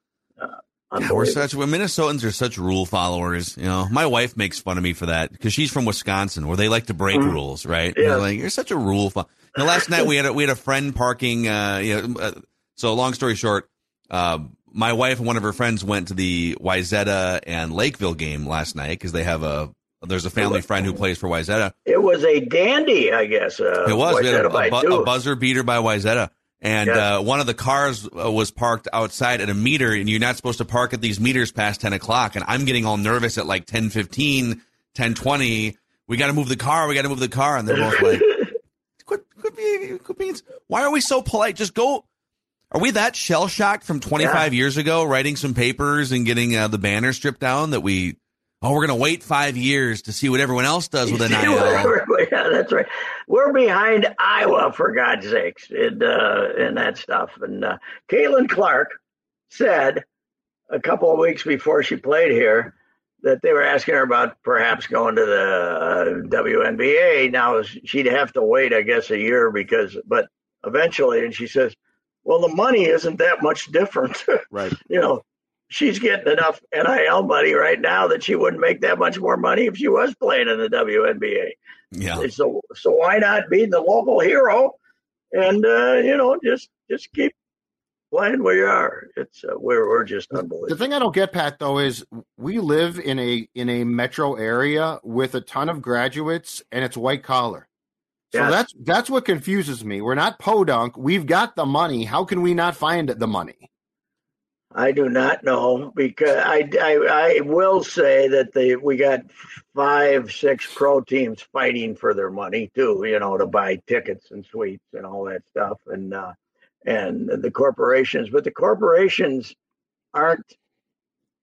Uh, Yeah, we're such we Minnesotans are such rule followers. You know, my wife makes fun of me for that because she's from Wisconsin, where they like to break rules, right? Yeah. like you're such a rule. Fo-. Now, last night we had a, we had a friend parking. Uh, you know, uh, so long story short, uh, my wife and one of her friends went to the Wayzata and Lakeville game last night because they have a there's a family friend who plays for Wayzata. It was a dandy, I guess. Uh, It was. A, a, bu- a buzzer beater by Wayzata. And Yeah. uh, one of the cars uh, was parked outside at a meter, and you're not supposed to park at these meters past 10 o'clock. And I'm getting all nervous at like 10 15, 10 20. We got to move the car. We got to move the car. And they're both like, quit, quit being, quit being, why are we so polite? Just go. Are we that shell shocked from 25 years ago, writing some papers and getting uh, the banner stripped down that we, oh, we're going to wait five years to see what everyone else does with NIL? yeah, that's right. We're behind Iowa for God's sakes in uh, in that stuff. And uh, Caitlin Clark said a couple of weeks before she played here that they were asking her about perhaps going to the uh, WNBA. Now she'd have to wait, I guess, a year because, but eventually, and she says, "Well, the money isn't that much different." Right. you know, she's getting enough NIL money right now that she wouldn't make that much more money if she was playing in the WNBA. Yeah. So, so why not be the local hero and uh, you know just just keep playing where you are? It's uh, we're we're just unbelievable. The thing I don't get, Pat, though, is we live in a in a metro area with a ton of graduates, and it's white collar. So Yes. that's that's what confuses me. We're not podunk. We've got the money. How can we not find the money? I do not know because I, I I will say that the we got five six pro teams fighting for their money too. You know to buy tickets and suites and all that stuff and uh, and the corporations, but the corporations aren't.